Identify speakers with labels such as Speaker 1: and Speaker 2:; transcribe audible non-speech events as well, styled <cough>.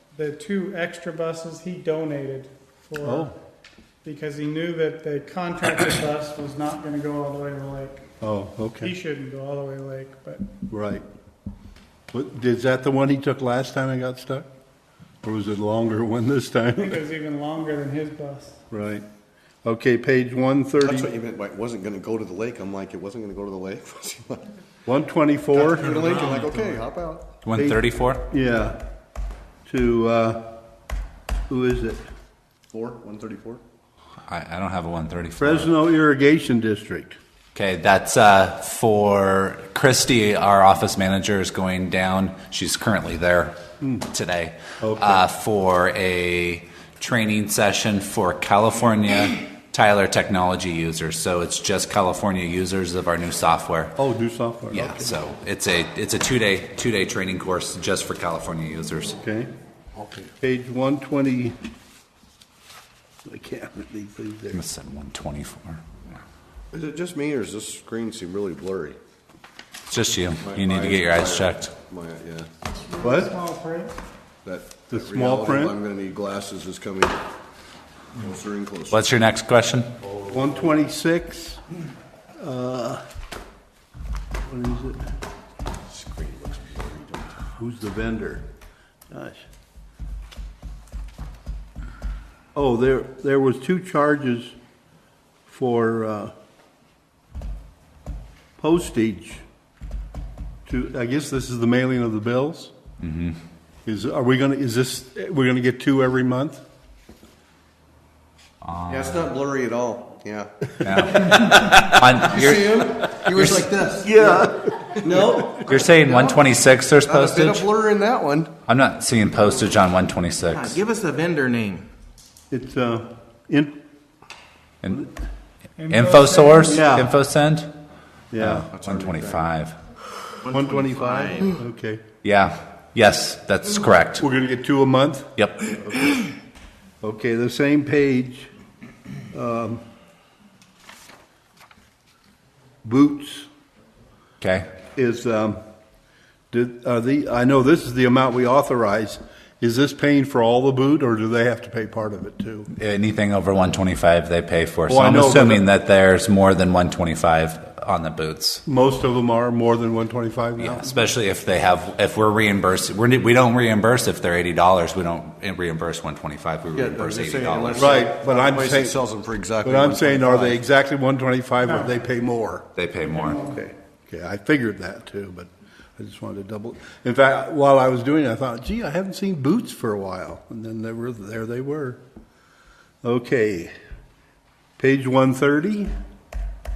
Speaker 1: The two extra buses he donated for,
Speaker 2: Oh.
Speaker 1: because he knew that the contracted bus was not gonna go all the way to the lake.
Speaker 2: oh,
Speaker 1: He
Speaker 2: okay,
Speaker 1: shouldn't go all the way to the lake, but
Speaker 2: right. But is that the one he took last time I got stuck? Or was it longer <laughs> one this
Speaker 1: I think
Speaker 2: time?
Speaker 1: it was even longer than his bus.
Speaker 2: Right. Okay, page one
Speaker 3: That's what
Speaker 2: thirty,
Speaker 3: you meant by it wasn't gonna go to the lake. I'm like, it wasn't gonna go to the lake? <laughs> Was he like,
Speaker 2: one twenty-four?
Speaker 3: Go to the lake? I'm like, okay, hop out.
Speaker 4: 134?
Speaker 2: Yeah, to, uh, who is it?
Speaker 3: Four, one thirty-four?
Speaker 4: I, I don't have a 134.
Speaker 2: Fresno Irrigation District.
Speaker 4: Okay, that's uh, for Christy, our office manager is going down. She's currently there today
Speaker 2: Hmm. Okay.
Speaker 4: uh, for a training session for California Tyler technology users. So it's just California users of our new software.
Speaker 2: Oh, new software.
Speaker 4: Yeah,
Speaker 2: okay.
Speaker 4: so it's a it's a two day two day training course just for California users.
Speaker 2: Okay. Page one twenty. I can't <laughs> read these
Speaker 4: I'm gonna
Speaker 2: there.
Speaker 4: send 124.
Speaker 3: Is it just me or does this screen seem really blurry?
Speaker 4: It's just you.
Speaker 3: My
Speaker 4: You need to get your eyes
Speaker 3: are-
Speaker 4: checked.
Speaker 3: My, yeah,
Speaker 2: What?
Speaker 1: Small print.
Speaker 3: that.
Speaker 2: The
Speaker 3: that
Speaker 2: small
Speaker 3: reality
Speaker 2: print?
Speaker 3: I'm gonna need glasses is coming closer and closer.
Speaker 4: What's your next question?
Speaker 2: One twenty-six? uh, What is it?
Speaker 3: Screen looks blurry, don't it?
Speaker 2: Who's the vendor? Gosh. Oh, there, there was two charges for uh, postage to, I guess this is the mailing of the bills? Mm-hmm. Is, are we gonna, is this, we're gonna get two every month?
Speaker 3: Yeah, it's not blurry at all, yeah.
Speaker 4: On,
Speaker 3: You
Speaker 4: <laughs> you're,
Speaker 3: see him? He was like
Speaker 4: <laughs>
Speaker 2: <laughs>
Speaker 3: this.
Speaker 2: Yeah.
Speaker 3: No,
Speaker 4: you're saying 126 there's
Speaker 3: not a bit of
Speaker 4: postage?
Speaker 3: blur in that one.
Speaker 4: I'm not seeing postage on
Speaker 5: Ah,
Speaker 4: 126.
Speaker 5: give us the vendor name.
Speaker 2: It's, uh, in,
Speaker 4: In- Info source?
Speaker 2: Yeah.
Speaker 4: Info send?
Speaker 2: yeah,
Speaker 4: 125.
Speaker 2: 125? Okay.
Speaker 4: Yeah. Yes, that's correct.
Speaker 2: We're gonna get two a month?
Speaker 4: Yep.
Speaker 2: Okay, the same page. um, Boots
Speaker 4: Okay.
Speaker 2: is, um, did, are the, I know this is the amount we authorize. Is this paying for all the boot, or do they have to pay part of it too?
Speaker 4: Anything over 125 they pay for. So
Speaker 2: Well, Oh, I
Speaker 4: I'm
Speaker 2: know, but-
Speaker 4: assuming that there's more than 125 on the boots.
Speaker 2: Most of them are more than one twenty-five now?
Speaker 4: Yeah, especially if they have, if we're reimbursed, we're, we don't reimburse if they're eighty dollars, we don't reimburse one twenty-five, we
Speaker 3: Yeah, I'm
Speaker 4: reimburse
Speaker 3: just
Speaker 4: eighty
Speaker 3: saying, unless-
Speaker 4: dollars.
Speaker 2: Right, but I'm
Speaker 3: Otherwise it
Speaker 2: saying-
Speaker 3: Sells them for exactly.
Speaker 2: But I'm saying, are they
Speaker 3: 125.
Speaker 2: exactly one twenty-five, or they pay more?
Speaker 4: They pay more.
Speaker 2: Okay, okay, I figured that too, but I just wanted to double. In fact, while I was doing it, I thought, gee, I haven't seen boots for a while, and then there were, there they were. Okay, page one thirty.